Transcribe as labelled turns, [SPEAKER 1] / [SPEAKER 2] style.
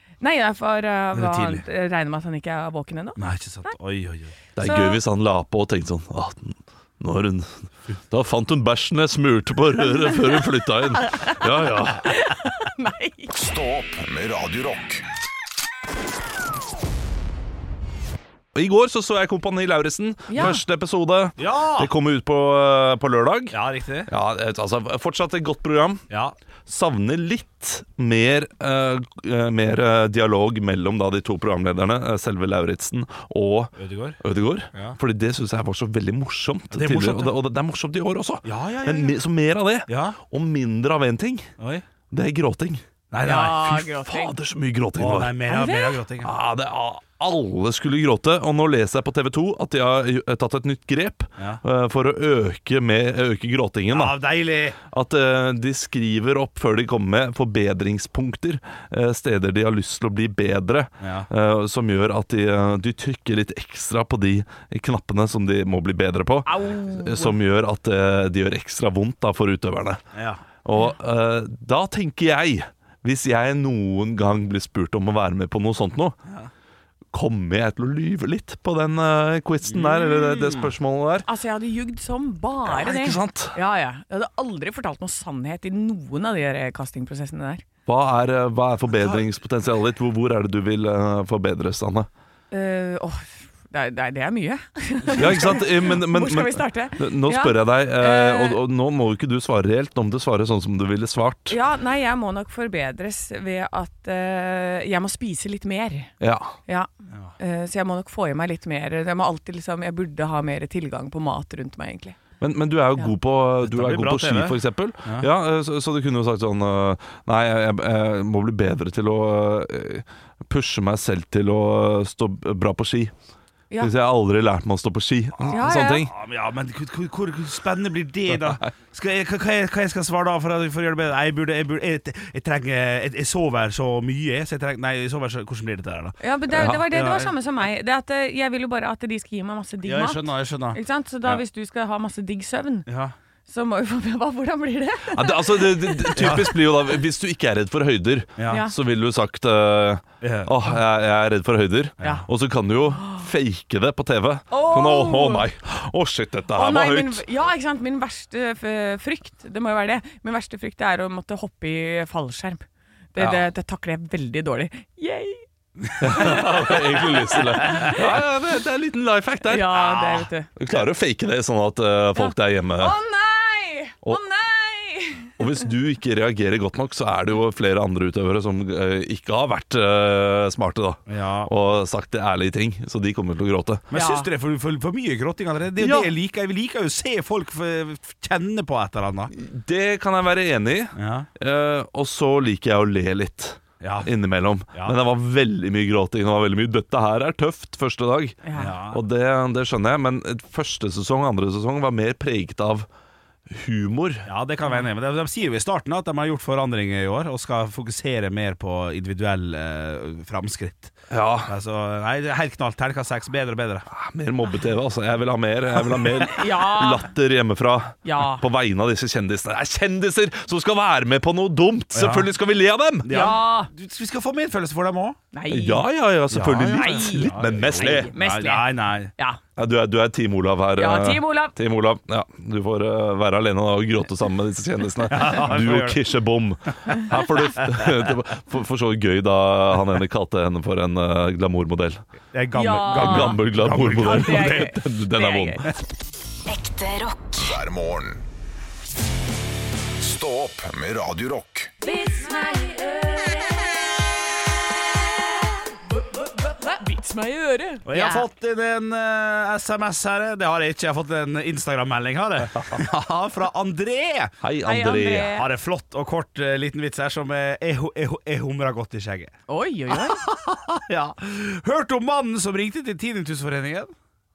[SPEAKER 1] Nei, jeg får, eh,
[SPEAKER 2] Det er
[SPEAKER 1] hva, han,
[SPEAKER 2] tidlig.
[SPEAKER 1] jeg regner med at han ikke er våken ennå.
[SPEAKER 2] Nei, ikke sant. Oi, oi, oi.
[SPEAKER 3] Det er
[SPEAKER 1] Så-
[SPEAKER 3] gøy hvis han la på og tenkte sånn ah, nå har hun, Da fant hun bæsjen jeg smurte på røret før hun flytta inn. Ja, ja.
[SPEAKER 1] Nei.
[SPEAKER 4] Stå opp med Radio Rock.
[SPEAKER 3] I går så, så jeg Kompani Lauritzen.
[SPEAKER 1] Ja.
[SPEAKER 3] Første episode.
[SPEAKER 2] Ja!
[SPEAKER 3] Det kommer ut på, på lørdag.
[SPEAKER 2] ja, riktig.
[SPEAKER 3] Ja, altså Fortsatt et godt program.
[SPEAKER 2] Ja.
[SPEAKER 3] Savner litt mer, eh, eh, mer eh, dialog mellom da, de to programlederne, eh, selve Lauritzen og
[SPEAKER 2] Ødegaard.
[SPEAKER 3] Ødegaard.
[SPEAKER 2] Ja.
[SPEAKER 3] Fordi det syns jeg var så veldig morsomt.
[SPEAKER 2] det er
[SPEAKER 3] tidligere,
[SPEAKER 2] morsomt,
[SPEAKER 3] og, det, og det er morsomt i år også.
[SPEAKER 2] Ja, ja, ja,
[SPEAKER 3] Men me- så mer av det,
[SPEAKER 2] Ja.
[SPEAKER 3] og mindre av én ting.
[SPEAKER 2] Oi.
[SPEAKER 3] Det er gråting.
[SPEAKER 2] Nei, nei.
[SPEAKER 1] Ja,
[SPEAKER 2] Fy
[SPEAKER 1] gråting.
[SPEAKER 3] Fader, så mye gråting
[SPEAKER 2] Å,
[SPEAKER 3] det
[SPEAKER 2] nei,
[SPEAKER 3] var.
[SPEAKER 2] mer av, mer av gråting. Ja.
[SPEAKER 3] Ja, det, ah, alle skulle gråte, og nå leser jeg på TV 2 at de har jo- tatt et nytt grep
[SPEAKER 2] Ja.
[SPEAKER 3] eh, for å øke, med, øke gråtingen. Da.
[SPEAKER 2] Ja, deilig!
[SPEAKER 3] At eh, de skriver opp før de kommer med forbedringspunkter. eh, steder de har lyst til å bli bedre.
[SPEAKER 2] Ja.
[SPEAKER 3] eh, som gjør at de, eh, de trykker litt ekstra på de knappene som de må bli bedre på. eh, Som gjør at eh, det gjør ekstra vondt da, for utøverne.
[SPEAKER 2] Ja.
[SPEAKER 3] Og eh, da tenker jeg, hvis jeg noen gang blir spurt om å være med på noe sånt nå, kommer jeg til å lyve litt på den uh, quizen der, eller det, det spørsmålet der?
[SPEAKER 1] Altså, jeg hadde jugd som bare
[SPEAKER 3] Ja,
[SPEAKER 1] det.
[SPEAKER 3] ikke sant?
[SPEAKER 1] Ja, ja. Jeg hadde aldri fortalt noe sannhet i noen av de der castingprosessene der.
[SPEAKER 3] Hva er, eh, hva er forbedringspotensialet ditt? Hvor, hvor er det du vil eh, forbedres, Anne?
[SPEAKER 1] Eh, åh, det, er, det er- det er mye.
[SPEAKER 3] Ja, ikke sant? Eh, Men, men,
[SPEAKER 1] Hvor skal
[SPEAKER 3] men-
[SPEAKER 1] vi starte?
[SPEAKER 3] Nå
[SPEAKER 1] Ja.
[SPEAKER 3] spør jeg deg, eh, og,
[SPEAKER 1] Eh.
[SPEAKER 3] og nå må jo ikke du svare reelt. Nå må du svare sånn som du ville svart.
[SPEAKER 1] Ja, nei, jeg må nok forbedres ved at eh, jeg må spise litt mer.
[SPEAKER 3] Ja.
[SPEAKER 1] Ja. Eh, så jeg må nok få i meg litt mer. Jeg, må alltid, liksom, jeg burde ha mer tilgang på mat rundt meg, egentlig.
[SPEAKER 3] Men, men du er jo
[SPEAKER 1] Ja.
[SPEAKER 3] god på, du
[SPEAKER 2] Dette
[SPEAKER 3] er
[SPEAKER 2] blir
[SPEAKER 3] god
[SPEAKER 2] bra
[SPEAKER 3] på ski,
[SPEAKER 2] TV.
[SPEAKER 3] for eksempel. Ja. eh, så, så du kunne jo sagt sånn eh, Nei, jeg, jeg, jeg må bli bedre til å eh, pushe meg selv til å eh, stå bra på ski.
[SPEAKER 1] Ja.
[SPEAKER 3] Hvis jeg har aldri lært meg å stå på ski. Ah,
[SPEAKER 1] ja,
[SPEAKER 3] Sånne
[SPEAKER 1] ja.
[SPEAKER 3] ting.
[SPEAKER 2] Ja, men, ja, men hvor, hvor- hvor, hvor spennende blir det, da? Skal jeg, hva, hva jeg- hva jeg skal svare da for, å- for å gjøre det bedre? Nei, Jeg, burde, jeg, burde, jeg, jeg trenger jeg, jeg sover så mye, så jeg trenger Nei, jeg sover så Hvordan blir dette her, da?
[SPEAKER 1] Ja, men det,
[SPEAKER 3] Ja.
[SPEAKER 1] det var det, det
[SPEAKER 2] Ja,
[SPEAKER 1] var
[SPEAKER 2] jeg-
[SPEAKER 1] samme som meg. Det at, eh, jeg vil jo bare at de skal gi meg masse digg mat.
[SPEAKER 2] jeg skjønner.
[SPEAKER 1] Ikke sant? Så da
[SPEAKER 2] Ja.
[SPEAKER 1] hvis du skal ha masse digg søvn,
[SPEAKER 2] Ja.
[SPEAKER 1] så må vi få med hva, hvordan blir det?
[SPEAKER 3] Ja, det, altså, det, det, typisk blir jo da Hvis du ikke er redd for høyder,
[SPEAKER 2] Ja.
[SPEAKER 1] Ja.
[SPEAKER 3] så ville du sagt eh,
[SPEAKER 2] Ja.
[SPEAKER 3] Åh, jeg, jeg er redd for høyder.
[SPEAKER 1] Ja.
[SPEAKER 3] Og så kan du jo fake det på TV. Å
[SPEAKER 1] Åh!
[SPEAKER 3] nei! Å shit, dette
[SPEAKER 1] Å
[SPEAKER 3] her
[SPEAKER 1] nei,
[SPEAKER 3] var
[SPEAKER 1] min,
[SPEAKER 3] høyt.
[SPEAKER 1] ja, ikke sant? Min verste f- frykt, det må jo være det, min verste frykt er å måtte hoppe i fallskjerm. Det,
[SPEAKER 3] Ja.
[SPEAKER 1] det, det takler jeg veldig dårlig. Yay!
[SPEAKER 3] Jeg har egentlig lyst til det. Ja, ja, det, det er en liten life hack der.
[SPEAKER 1] Ja, det vet du.
[SPEAKER 3] Du klarer å fake det sånn at eh, folk der hjemme
[SPEAKER 1] Å nei! Å
[SPEAKER 3] Og-
[SPEAKER 1] nei!
[SPEAKER 3] Og hvis du ikke reagerer godt nok, så er det jo flere andre utøvere som eh, ikke har vært eh, smarte, da.
[SPEAKER 2] Ja.
[SPEAKER 3] Og sagt ærlige ting. Så de kommer til å gråte.
[SPEAKER 2] Men
[SPEAKER 1] Ja.
[SPEAKER 2] syns du det er for, for, for mye gråting allerede? Det er jo
[SPEAKER 3] Ja.
[SPEAKER 2] det jeg liker. Jeg liker jo å se folk f- f- kjenne på et eller annet.
[SPEAKER 3] Det kan jeg være enig i.
[SPEAKER 2] Ja.
[SPEAKER 3] Eh, og så liker jeg å le litt
[SPEAKER 2] Ja.
[SPEAKER 3] innimellom.
[SPEAKER 2] Ja.
[SPEAKER 3] Men det var veldig mye gråting. Det var veldig mye 'dette her er tøft' første dag.
[SPEAKER 2] Ja.
[SPEAKER 3] Og det, det skjønner jeg, men første sesong andre sesong var mer preget av humor.
[SPEAKER 2] Ja, det kan være enig i. Men de, de sier jo i starten at de har gjort forandringer i år og skal fokusere mer på individuelle eh, framskritt.
[SPEAKER 3] Ja,
[SPEAKER 2] Altså, nei, det er helt knall. Terningkast seks. Bedre og bedre.
[SPEAKER 3] Mer mobbe-TV, altså. Jeg vil ha mer, jeg vil ha mer
[SPEAKER 1] Ja.
[SPEAKER 3] latter hjemmefra.
[SPEAKER 1] Ah. Ja.
[SPEAKER 3] På vegne av disse kjendisene. Det er kjendiser som skal være med på noe dumt! Selvfølgelig skal vi le av dem!
[SPEAKER 1] Ja!
[SPEAKER 2] Du, vi skal få medfølelse for dem òg.
[SPEAKER 1] Nei.
[SPEAKER 3] Ja, ja, ja, selvfølgelig.
[SPEAKER 2] Ja,
[SPEAKER 3] Litt, litt men mest le.
[SPEAKER 1] Mest le.
[SPEAKER 2] Nei, nei.
[SPEAKER 1] Ja.
[SPEAKER 3] Ja, du, er, du er Team Olav her.
[SPEAKER 1] Ja,
[SPEAKER 3] eh,
[SPEAKER 1] Team Olav.
[SPEAKER 3] Team Olav. Ja, du får eh, være alene da, og gråte sammen med disse kjendisene.
[SPEAKER 2] jeg
[SPEAKER 3] Du
[SPEAKER 2] får
[SPEAKER 3] og
[SPEAKER 2] gjøre det.
[SPEAKER 3] Kirsebom. Her får du det var for, for så vidt gøy da han ene kalte henne for en eh, glamourmodell.
[SPEAKER 2] Det er gammel,
[SPEAKER 1] Ah. Ja.
[SPEAKER 2] gammel.
[SPEAKER 3] Gammel
[SPEAKER 1] Ja,
[SPEAKER 3] glamourmodell.
[SPEAKER 1] det er gøy.
[SPEAKER 3] Den,
[SPEAKER 1] Det
[SPEAKER 3] den
[SPEAKER 1] er
[SPEAKER 3] er vond.
[SPEAKER 1] gøy.
[SPEAKER 5] Ekte rock.
[SPEAKER 4] hver morgen. Stå opp med Radio Rock.
[SPEAKER 1] Vits meg i øret.
[SPEAKER 2] Og jeg har fått inn en eh, SMS her. Det har jeg ikke. Jeg har fått en Instagram-melding. har jeg. Ja, Fra André.
[SPEAKER 3] Hei,
[SPEAKER 1] Hei,
[SPEAKER 3] André.
[SPEAKER 1] André.
[SPEAKER 2] Har en flott og kort eh, liten vits her som eh, jeg hu- jeg hu- jeg humrer godt i skjegget.
[SPEAKER 1] Oi, oi, oi.
[SPEAKER 2] Ja. Hørt om mannen som ringte til Tinnitusforeningen?